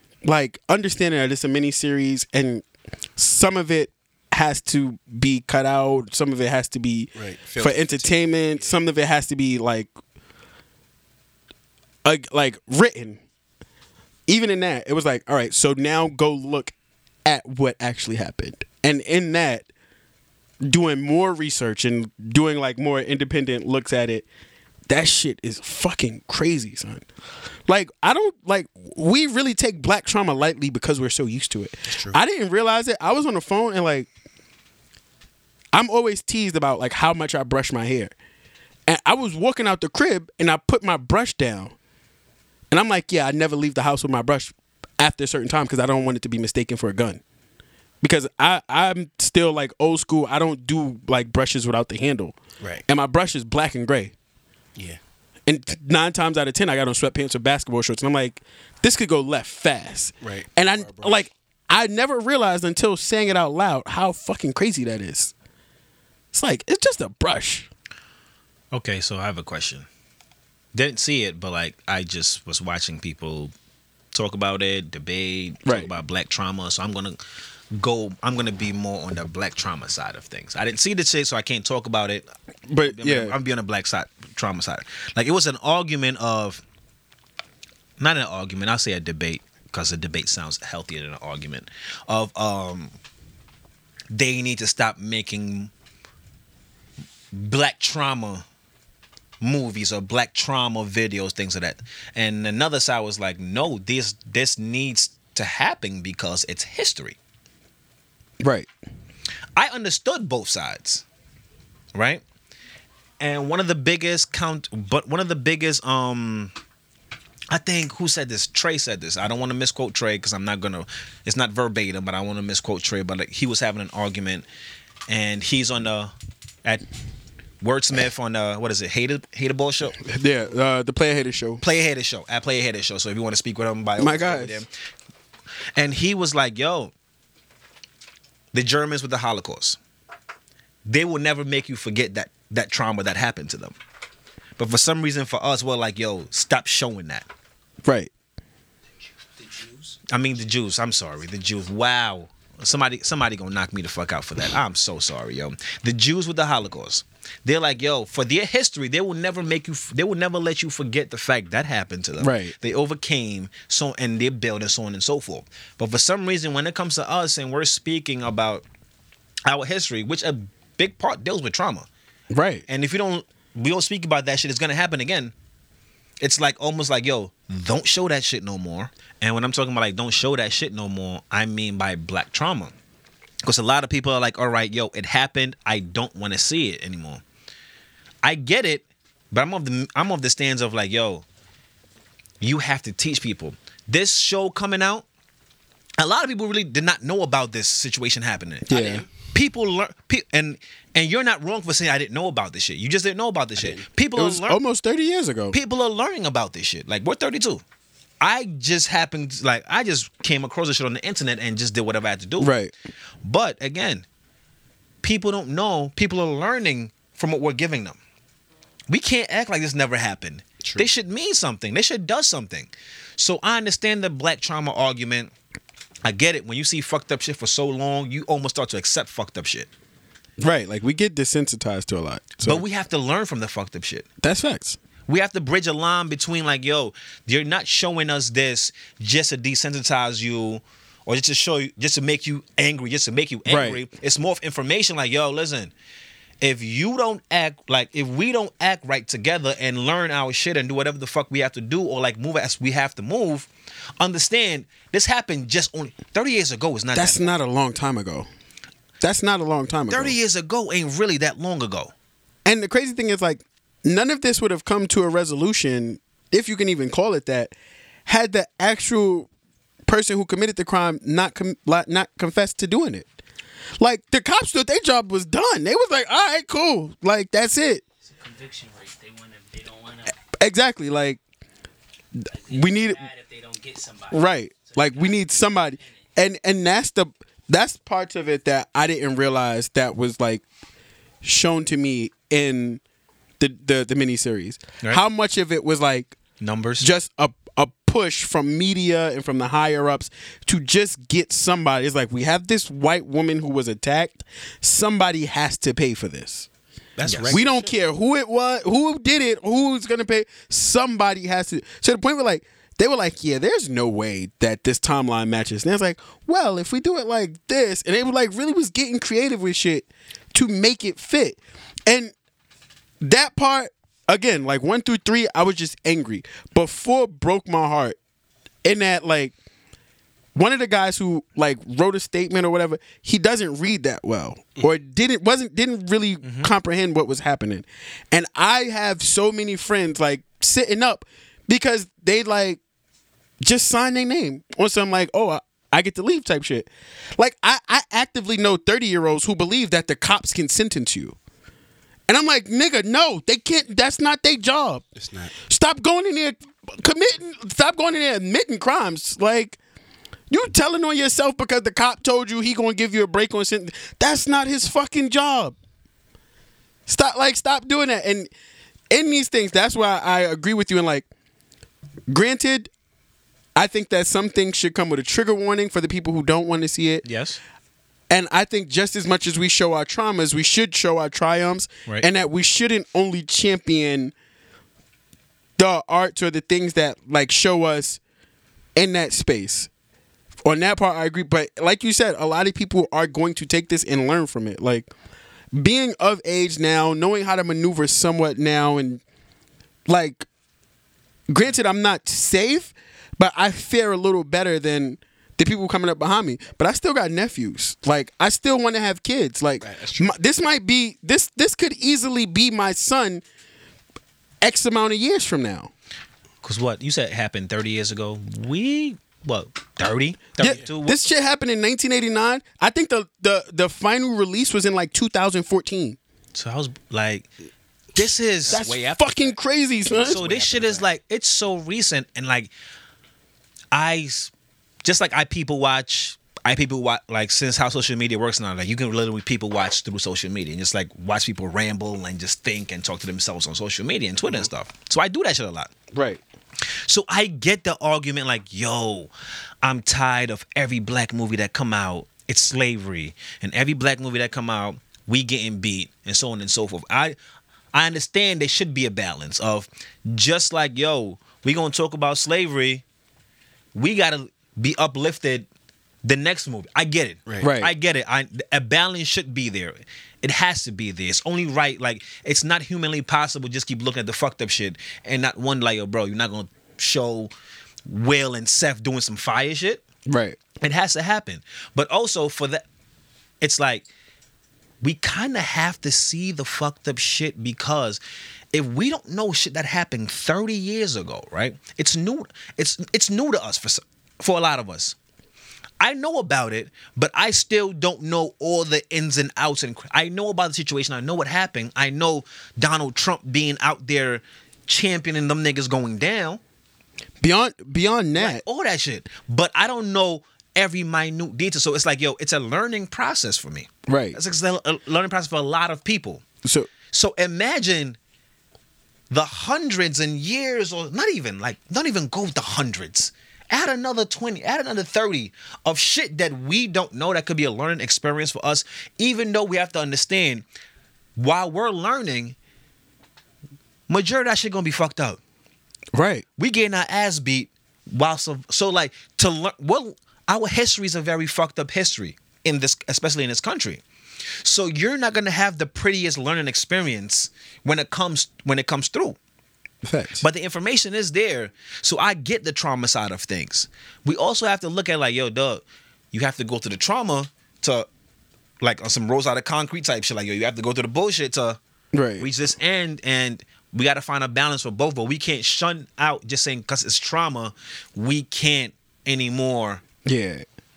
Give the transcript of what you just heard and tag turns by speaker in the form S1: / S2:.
S1: like understanding that it's a mini series and some of it has to be cut out. Some of it has to be
S2: Right,
S1: for
S2: filtered to-
S1: entertainment. Some of it has to be like, like, like written. Even in that, it was like, all right, so now go look at what actually happened, and in that, doing more research and doing like more independent looks at it. That shit is fucking crazy, son. Like I don't like we really take black trauma lightly because we're so used to it. I didn't realize it. I was on the phone and like I'm always teased about like how much I brush my hair. And I was walking out the crib and I put my brush down. And I'm like, yeah, I never leave the house with my brush after a certain time because I don't want it to be mistaken for a gun. Because I I'm still like old school. I don't do like brushes without the handle.
S2: Right.
S1: And my brush is black and gray.
S2: Yeah.
S1: And t- nine times out of ten, I got on sweatpants or basketball shorts, and I'm like, this could go left fast.
S2: Right.
S1: And I like, I never realized until saying it out loud how fucking crazy that is. It's like it's just a brush.
S3: Okay, so I have a question. Didn't see it, but like I just was watching people talk about it, debate,
S1: Right.
S3: talk about black trauma. So I'm gonna go. I'm gonna be more on the black trauma side of things. I didn't see the shit, so I can't talk about it.
S1: But
S3: I'm gonna, I'm be on the black side trauma side. Like it was an argument of, not an argument. I'll say a debate because a debate sounds healthier than an argument. Of um, they need to stop making black trauma movies or black trauma videos, things of that. And another side was like, no, this this needs to happen because it's history.
S1: right.
S3: I understood both sides, right? And one of the biggest count, but one of the biggest, um, I think who said this? Trey said this. I don't want to misquote Trey because I'm not gonna. It's not verbatim, but I want to misquote Trey. But like, he was having an argument, and he's on the at wordsmith on the what is it? Hated hateable show.
S1: Yeah. Uh, the player hater show.
S3: Player Hater Show. At Player Hater Show. So if you want to speak with him, by all
S1: My
S3: means, speak with
S1: guys.
S3: him. And he was like, yo, the Germans with the Holocaust, they will never make you forget that that trauma that happened to them. But for some reason, for us, we're like, yo, stop showing that.
S1: Right.
S3: I mean, the Jews. I'm sorry, the Jews. Wow, somebody, somebody gonna knock me the fuck out for that. I'm so sorry, yo. The Jews with the Holocaust. They're like, yo, for their history, they will never make you. They will never let you forget the fact that happened to them.
S1: Right.
S3: They overcame so, and they built and so on and so forth. But for some reason, when it comes to us and we're speaking about our history, which a big part deals with trauma,
S1: Right.
S3: and if you don't, we don't speak about that shit. It's gonna happen again. It's like almost like yo, don't show that shit no more. And when I'm talking about like don't show that shit no more, I mean by black trauma, because a lot of people are like, all right, yo, it happened. I don't want to see it anymore. I get it, but I'm of the I'm of the stands of like yo, you have to teach people. This show coming out, a lot of people really did not know about this situation happening. I
S1: Yeah.
S3: didn't. People learn, pe- and and you're not wrong for saying I didn't know about this shit. You just didn't know about this shit. People
S1: It
S3: are
S1: was
S3: learning.
S1: almost thirty years ago.
S3: people are learning about this shit. Like we're 32. I just happened, like I just came across this shit on the internet and just did whatever I had to do.
S1: Right.
S3: But again, people don't know. People are learning from what we're giving them. We can't act like this never happened. They should mean something. They should do something. So I understand the black trauma argument. I get it. When you see fucked up shit for so long, you almost start to accept fucked up shit.
S1: Right. Like we get desensitized to a lot. So
S3: But we have to learn from the fucked up shit.
S1: that's facts.
S3: We have to bridge a line between like, yo, you're not showing us this just to desensitize you, or just to show you, just to make you angry, just to make you angry.
S1: Right.
S3: It's more of information. Like, yo, listen, if you don't act like, if we don't act right together and learn our shit and do whatever the fuck we have to do, or like move as we have to move, understand this happened just only 30 years ago. Is not
S1: That's
S3: that.
S1: not a long time ago. That's not a long time ago.
S3: 30 years ago ain't really that long ago.
S1: And the crazy thing is, like, none of this would have come to a resolution, if you can even call it that, had the actual person who committed the crime not com- li- not confessed to doing it. Like the cops thought their job was done. They was like, "All right, cool. Like that's it.
S4: It's a conviction rate. They want to. They don't want to.
S1: Eh, Exactly. Like we need
S4: Bad if they don't get somebody.
S1: right. Like we need somebody." And and that's the that's parts of it that I didn't realize that was like shown to me in the the, the miniseries. How much of it was like
S3: Numbers.
S1: just a a push from media and from the higher ups to just get somebody. It's like we have this white woman who was attacked. Somebody has to pay for this.
S2: That's right.
S1: We don't care who it was, who did it, who's gonna pay. Somebody has to. So the point where like they were like, yeah, there's no way that this timeline matches. And I was like, well, if we do it like this, and they were like, really was getting creative with shit to make it fit. And that part again, like one through three, I was just angry. But four broke my heart in that like one of the guys who like wrote a statement or whatever, he doesn't read that well or didn't wasn't didn't really comprehend what was happening. And I have so many friends like sitting up because they like just sign their name on some like, oh, I, I get to leave type shit. Like I, I actively know 30 year olds who believe that the cops can sentence you. And I'm like, nigga, no, they can't. That's not their job.
S2: It's not.
S1: Stop going in there committing. Stop going in there admitting crimes. Like you telling on yourself because the cop told you he gonna give you a break on sentence. That's not his fucking job. Stop. Like stop doing that. And in these things, that's why I agree with you. And like, granted, I think that some things should come with a trigger warning for the people who don't want to see it.
S5: Yes.
S1: And I think just as much as we show our traumas, we should show our triumphs,
S5: Right.
S1: and that we shouldn't only champion the arts or the things that like show us in that space. On that part, I agree. But like you said, a lot of people are going to take this and learn from it. Like being of age now, knowing how to maneuver somewhat now, and like, granted, I'm not safe, but I fare a little better than the people coming up behind me. But I still got nephews. Like, I still want to have kids. Like, my, this might be this. This could easily be my son. X amount of years from now.
S3: Cause what you said happened 30 years ago. We what 30,
S1: Yeah,
S3: 32.
S1: this shit happened in 1989. I think the, the the final release was in like 2014.
S3: so I was like, this is
S1: That's fucking crazy, son.
S3: so this shit is like it's so recent and like I s- just like I people watch I people watch like since how social media works now like you can literally people watch through social media and just like watch people ramble and just think and talk to themselves on social media and Twitter and
S1: Mm-hmm.
S3: stuff. So I do that shit a lot.
S1: right.
S3: So I get the argument like, yo, I'm tired of every black movie that come out, it's slavery. And every black movie that come out, we getting beat and so on and so forth. I I understand there should be a balance of just like, yo, we gonna talk about slavery, we gotta be uplifted the next movie. I get it. Right.
S1: Right.
S3: I get it. I a balance should be there. It has to be there. It's only right. Like it's not humanly possible. Just keep looking at the fucked up shit and not one like, yo, bro, you're not gonna show Will and Seth doing some fire shit.
S1: Right.
S3: It has to happen. But also for that, it's like we kind of have to see the fucked up shit because if we don't know shit that happened 30 years ago, right? It's new. It's it's new to us for s- for a lot of us. I know about it, but I still don't know all the ins and outs. And cr- I know about the situation. I know what happened. I know Donald Trump being out there championing them niggas going down
S1: Beyond beyond that,
S3: like, all that shit. But I don't know every minute detail. So it's like, yo, it's a learning process for me.
S1: Right.
S3: It's a a learning process for a lot of people.
S1: So
S3: So imagine the hundreds and years, or not even like, not even go with the hundreds. Add another 20, add another 30 of shit that we don't know that could be a learning experience for us, even though we have to understand while we're learning, majority of that shit gonna be fucked up
S1: right,
S3: we getting our ass beat while so, so like to learn well our history is a very fucked up history in this especially in this country so you're not gonna have the prettiest learning experience when it comes when it comes through
S1: facts.
S3: but the information is there so i get the trauma side of things we also have to look at like yo dog you have to go to the trauma to like on some rose out of concrete type shit like yo you have to go through the bullshit to
S1: right,
S3: reach this end and we got to find a balance for both but we can't shun out just saying because it's trauma we can't anymore
S1: yeah.